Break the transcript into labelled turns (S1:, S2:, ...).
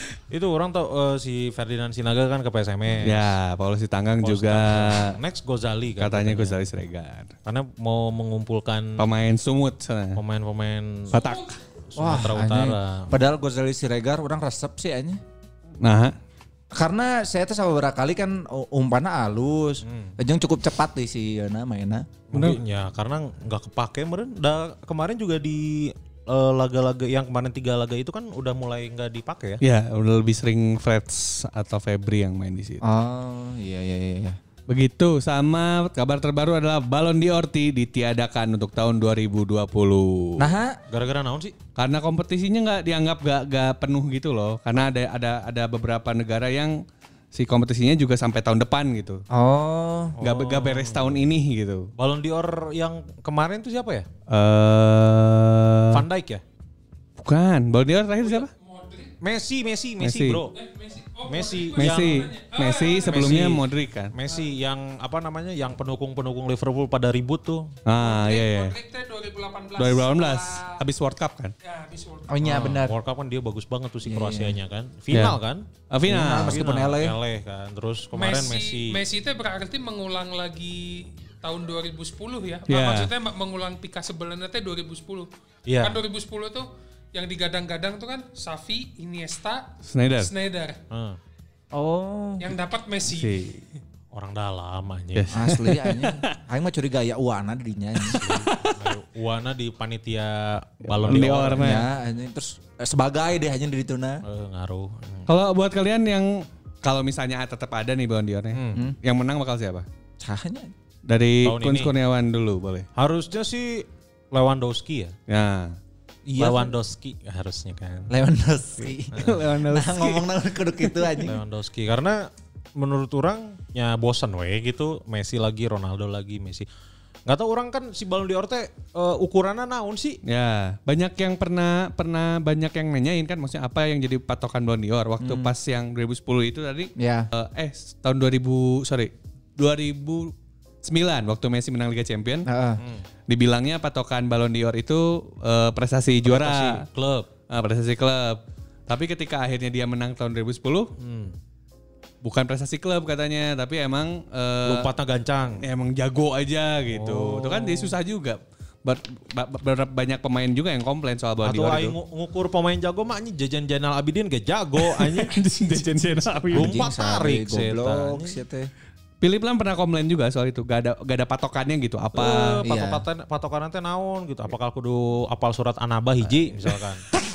S1: Itu orang tau eh, si Ferdinand Sinaga kan ke PSMS.
S2: Ya, Polusi Tanggang
S1: Paul
S2: juga.
S1: Stanley. Next Gozali kan.
S2: Katanya gue Salis Regan.
S1: Karena mau mengumpulkan
S2: Pemain Sumut. sana.
S1: pemain-pemain
S2: Batak.
S1: Sumatera
S3: anjing.
S1: Utara.
S3: Padahal Gozali Siregar orang resep sih anjing.
S2: Nah,
S3: Karena saya tuh beberapa kali kan u- umpana alus,
S1: Hmm.
S3: jeung cukup cepat di si Yona mainna.
S1: Mungkin ya karena nggak kepake meren. Da, kemarin juga di eh, laga-laga yang kemarin tiga laga itu kan udah mulai nggak dipakai ya.
S2: ya udah lebih sering Freds atau Febri yang main di situ.
S3: Oh, iya iya iya.
S2: Begitu sama kabar terbaru adalah Balon Diorti ditiadakan untuk tahun 2020.
S3: Nah, ha,
S1: Gara-gara naon sih?
S2: karena kompetisinya nggak dianggap gak, gak penuh gitu loh. Karena ada ada ada beberapa negara yang si kompetisinya juga sampai tahun depan gitu.
S3: oh,
S2: Gak, be- gak beres tahun ini gitu.
S1: Balon Dior yang kemarin tuh siapa ya?
S2: Eh
S1: Van Dijk ya?
S2: bukan. Balon Dior terakhir siapa?
S1: Messi, Messi, Messi,
S2: Messi.
S1: bro. Messi,
S2: Messi.
S1: yang-
S2: Messi sebelumnya
S1: Messi.
S2: Modric kan.
S1: Messi yang apa namanya? Yang pendukung-pendukung Liverpool pada ribut tuh.
S2: Ah iya iya.
S4: Modric teh 2018.
S2: 2018 habis World Cup kan.
S4: Ya, habis World Cup.
S3: oh iya benar.
S1: World Cup kan dia bagus banget tuh si Kroasianya kan. Final
S2: Iya.
S1: kan?
S2: Ah, final.
S3: Meskipun LA.
S1: LA kan. Terus kemarin Messi.
S4: Messi Messi itu berarti mengulang lagi tahun 2010 ya. Nah,
S2: Ya.
S4: Maksudnya ma- mengulang pika sebelannya teh 2010.
S1: Iya.
S4: Kan 2010 tuh yang digadang-gadang tuh kan Xavi, Iniesta,
S2: Snyder.
S4: Schneider.
S1: Eh,
S3: Oh,
S4: Yang dapat Messi.
S2: Si
S1: orang dalam aja.
S2: Yes.
S3: asli anjing. Aing mah curiga ya uana dirinya. anjing.
S1: Wana di panitia Balon
S2: Balon
S1: Dior.
S2: Dior. Karena-
S3: Ya, anjing terus eh, sebagai deh hanya di tuna.
S1: Eh, ngaruh.
S2: Kalau buat kalian yang kalau misalnya tetap ada nih Balon Diornya,
S3: Hmm.
S2: yang menang bakal siapa?
S3: Caranya.
S2: Dari
S1: Hmm. Tahun
S2: Kun
S1: ini.
S2: Kurniawan dulu boleh.
S1: Harusnya sih Lewandowski ya.
S2: Ya.
S3: Iya.
S1: Lewandowski harusnya kan.
S3: Lewandowski. Nah,
S2: Lewandowski.
S3: ngomong keduk itu anjing.
S1: Lewandowski karena menurut orang ya bosen we gitu Messi lagi Ronaldo lagi Messi nggak tahu orang kan si Ballon d'Or teh eh, ukurannya naon sih
S2: Ya, banyak yang pernah pernah banyak yang nanyain kan maksudnya apa yang jadi patokan Ballon d'Or waktu pas yang 2010 itu tadi
S3: Hmm. Ya.
S2: eh eh, tahun 2000 sorry 2009 waktu Messi menang Liga Champion
S3: Heeh.
S2: Hmm. dibilangnya patokan Ballon d'Or itu eh, prestasi juara
S1: klub
S2: Ah, prestasi klub tapi ketika akhirnya dia menang tahun 2010
S1: Hmm.
S2: bukan prestasi klub katanya tapi emang eh,
S1: lompatnya gancang
S2: Ya, emang jago aja
S1: Oh.
S2: gitu. Itu kan dia susah juga. Ber- ba- ba- banyak pemain juga yang komplain soal Ballon
S1: atau
S2: d'Or
S1: aing
S2: itu.
S1: ngu- ngukur pemain jago mah anjing jajan Jainal Abidin gak jago
S2: Iya.
S1: anjing
S2: Jajan Sena.
S1: Lumpat
S3: Anjing sari,
S1: tarik sih,
S3: goblok
S1: anjing.
S3: sih teh.
S2: Philip Lam pernah komplain juga soal itu. Gak ada gak ada patokannya gitu. Apa?
S1: Eh,
S3: Iya.
S1: patokan patokan teh naon gitu apakah kudu apal surat anaba hiji misalkan